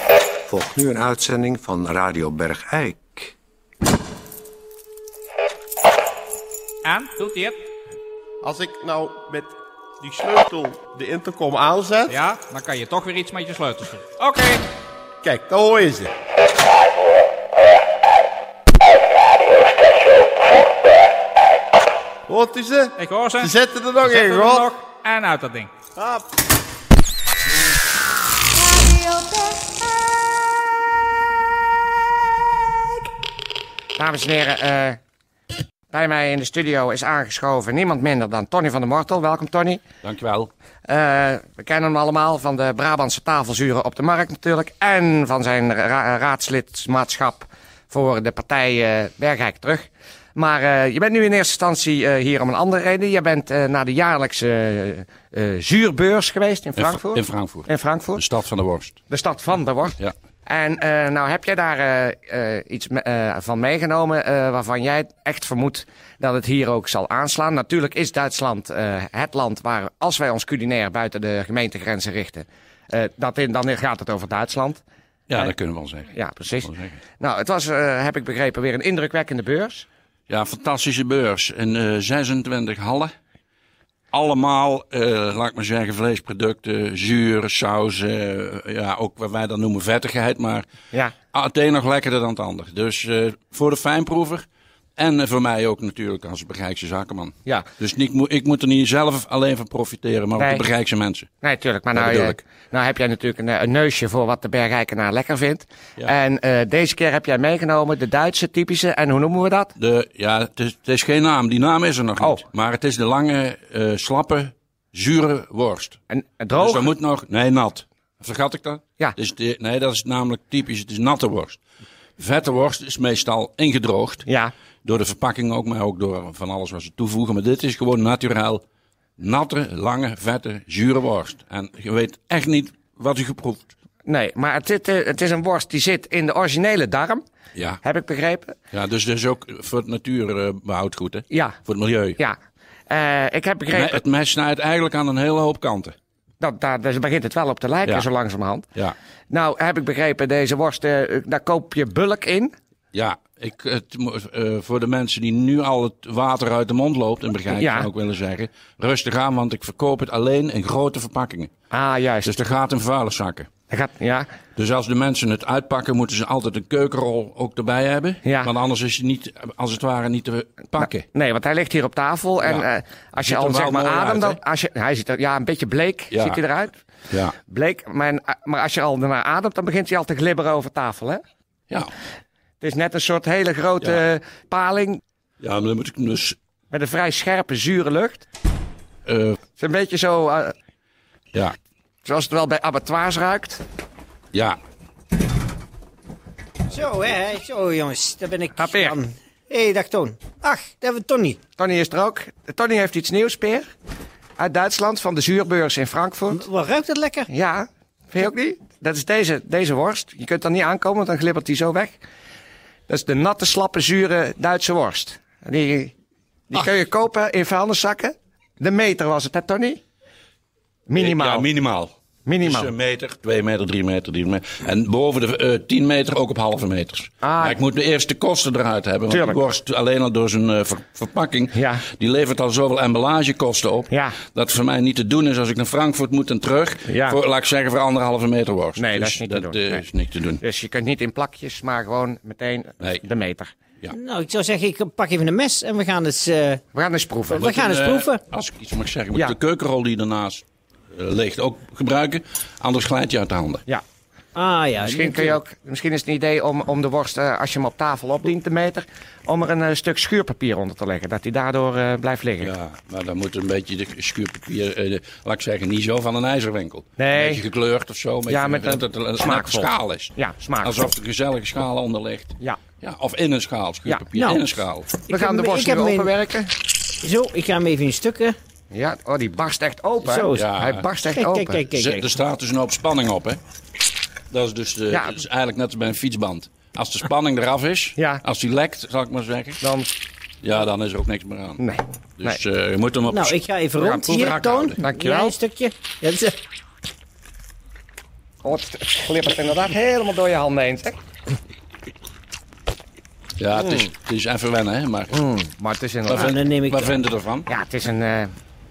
volgt nu een uitzending van Radio Bergijk. Aan, doet hij het? Als ik nou met die sleutel de intercom aanzet. Ja, dan kan je toch weer iets met je sleutels doen. Oké. Kijk, dan hoor je ze. Hoort u ze? Ik hoor ze. Ze zetten er nog Zet één, hem er hoor. nog En uit dat ding. Hap. Dames en heren, eh, bij mij in de studio is aangeschoven niemand minder dan Tony van der Mortel. Welkom, Tony. Dankjewel. Eh, we kennen hem allemaal van de Brabantse tafelzuren op de markt natuurlijk. En van zijn ra- raadslidmaatschap voor de partij eh, Bergijk terug. Maar eh, je bent nu in eerste instantie eh, hier om een andere reden. Je bent eh, naar de jaarlijkse eh, eh, zuurbeurs geweest in In Fra- Frankfurt. in Frankfurt. In De Frankfurt, stad van de worst. de stad van de worst. Ja. En eh, nou heb jij daar eh, eh, iets me- eh, van meegenomen eh, waarvan jij echt vermoedt dat het hier ook zal aanslaan. Natuurlijk is Duitsland eh, het land waar, als wij ons culinair buiten de gemeentegrenzen richten, eh, dat in, dan gaat het over Duitsland. Ja, En- dat kunnen we wel zeggen. Ja, precies. Dat kan ik wel Nou, het was, eh, heb ik begrepen, weer een indrukwekkende beurs. Ja, fantastische beurs. En eh 26 hallen. Allemaal, eh, laat ik maar zeggen, vleesproducten, zuur, sauzen. eh, ja, ook wat wij dan noemen vettigheid. Maar Ja. ah, het een nog lekkerder dan het ander. Dus eh, voor de fijnproever. En eh, voor mij ook natuurlijk als Bergijkse zakenman. Ja. Dus niet, mo- ik moet er niet zelf alleen van profiteren, maar Nee. ook de Bergijkse mensen. Nee, tuurlijk. Maar Dat nou, bedoel eh, ik. nou heb jij natuurlijk een, eh, een neusje voor wat de Bergrijkenaar lekker vindt. Ja. En eh, deze keer heb jij meegenomen de Duitse typische, en hoe noemen we dat? De, ja, het is, het is geen naam. Die naam is er nog Oh. niet. Maar het is de lange, eh, slappe, zure worst. Een, een Dus droge. dat moet nog... Nee, nat. Vergat ik dat? Ja. Het is de- nee, dat is namelijk typisch. Het is natte worst. Vette worst is meestal ingedroogd. Ja. Door de verpakking ook, maar ook door van alles wat ze toevoegen. Maar dit is gewoon natuurlijk natte, lange, vette, zure worst. En je weet echt niet wat u geproefd. Nee, maar het, zit, eh, het is een worst die zit in de originele darm. Ja. Heb ik begrepen? ja, dus dat is ook voor het natuurbehoud goed, hè? Ja. Voor het milieu. Ja. Eh, ik heb Me- begrepen. het mes snijdt eigenlijk aan een hele hoop kanten. dat, daar dus begint het wel op te lijken, Ja. zo langzamerhand. Ja. Nou, heb ik begrepen, deze worst, eh, daar koop je bulk in. Ja, ik, het, mo- eh, voor de mensen die nu al het water uit de mond loopt, en begrijp ik Ja. zou ik willen zeggen, rustig aan, want ik verkoop het alleen in grote verpakkingen. Ah, juist. Dus er gaat in vuilniszakken. Dat gaat, ja. Dus als de mensen het uitpakken, moeten ze altijd een keukenrol ook erbij hebben. Ja. Want anders is het niet, als het ware, niet te pakken. Nee, want hij ligt hier op tafel. En Ja. eh, als je Ziet er al wel zeg maar mooi adem, uit, dan. hè? Als je, hij ziet er ja, een beetje bleek Ja. ziet hij eruit. Ja. Bleek, maar, eh, maar als je al daarna ademt, dan begint hij al te glibberen over tafel. Hè? Ja. Het is net een soort hele grote eh, paling Ja, maar dan moet ik dus... met een vrij scherpe, zure lucht. eh, Het is een beetje zo, eh, ja. zoals het wel bij abattoirs ruikt. Ja. Zo, hè, zo jongens, daar ben ik Ah, Peer. dan. Hé, hey, dag Toon. Ach, daar hebben we Tony. Tony is er ook. Tony heeft iets nieuws, Peer. Uit Duitsland, van de zuurbeurs in Frankfurt. Wat ruikt het lekker? Ja, vind je ook niet? Dat is deze, deze worst. Je kunt er niet aankomen, want dan glibbert die zo weg. Dat is de natte, slappe, zure Duitse worst. Die, die kun je kopen in vuilniszakken. De meter was het, hè Tony? Minimaal. Ja, minimaal. Minimaal. Dus een meter, twee meter, drie meter, drie meter. En boven de eh, tien meter ook op halve meters. Ah. Maar ik moet de eerste kosten eruit hebben. Want Tuurlijk. die worst alleen al door zijn eh, ver- verpakking, Ja. die levert al zoveel emballagekosten op. Ja. Dat voor mij niet te doen is als ik naar Frankfurt moet en terug. Ja. Voor, laat ik zeggen, voor anderhalve meter worst. Nee, Dus dat is niet te doen. eh, Nee. is niet te doen. Dus je kunt niet in plakjes, maar gewoon meteen Nee. de meter. Nou, ik zou zeggen, ik pak even een mes en we gaan eens... eh, We gaan eens proeven. we gaan eens Eh, proeven. als ik iets mag zeggen, moet Ja. ik de keukenrol die ernaast eh, ligt ook gebruiken. Anders glijdt je uit de handen. Ja, Ah ja. Misschien, kun je ook, misschien is het een idee om, om de worst, eh, als je hem op tafel opdient, de meter, om er een eh, stuk schuurpapier onder te leggen. Dat hij daardoor eh, blijft liggen. Ja, maar dan moet een beetje de schuurpapier, eh, de- laat ik zeggen, niet zo van een ijzerwinkel. Nee. Een beetje gekleurd of zo. Een beetje, Ja, met een- dat het een smaakvol. schaal is. Ja, smaakvol. Alsof er gezellige schaal onder ligt. Ja. ja. Of in een schaal, schuurpapier Ja. Nou. in een schaal. We gaan de worst nu openwerken. Zo, ik ga hem even in stukken. Ja, oh, die barst echt open. hè? Zo is het. Ja. Hij barst echt Kijk, open. kijk, kijk, kijk. Zet- kijk. Er staat dus een hoop spanning op, hè. Dat is dus de, Ja. dat is eigenlijk net als bij een fietsband. Als de spanning eraf is, Ja. als die lekt, zal ik maar zeggen, Dan, Ja, dan is er ook niks meer aan. Nee. Dus eh, je moet hem op... Nou, ik ga even Ja, rond proef hier, raak Toon. houden. Dankjewel. Ja, een stukje. Ja, dat is- eh, Oh, het glippert inderdaad helemaal door je handen heen. zeg. Ja, het is, het is even wennen, hè. Maar Maar het is wat, inderdaad... vind, Mm. dan neem ik- wat vindt u ervan? Ja, het is een, eh,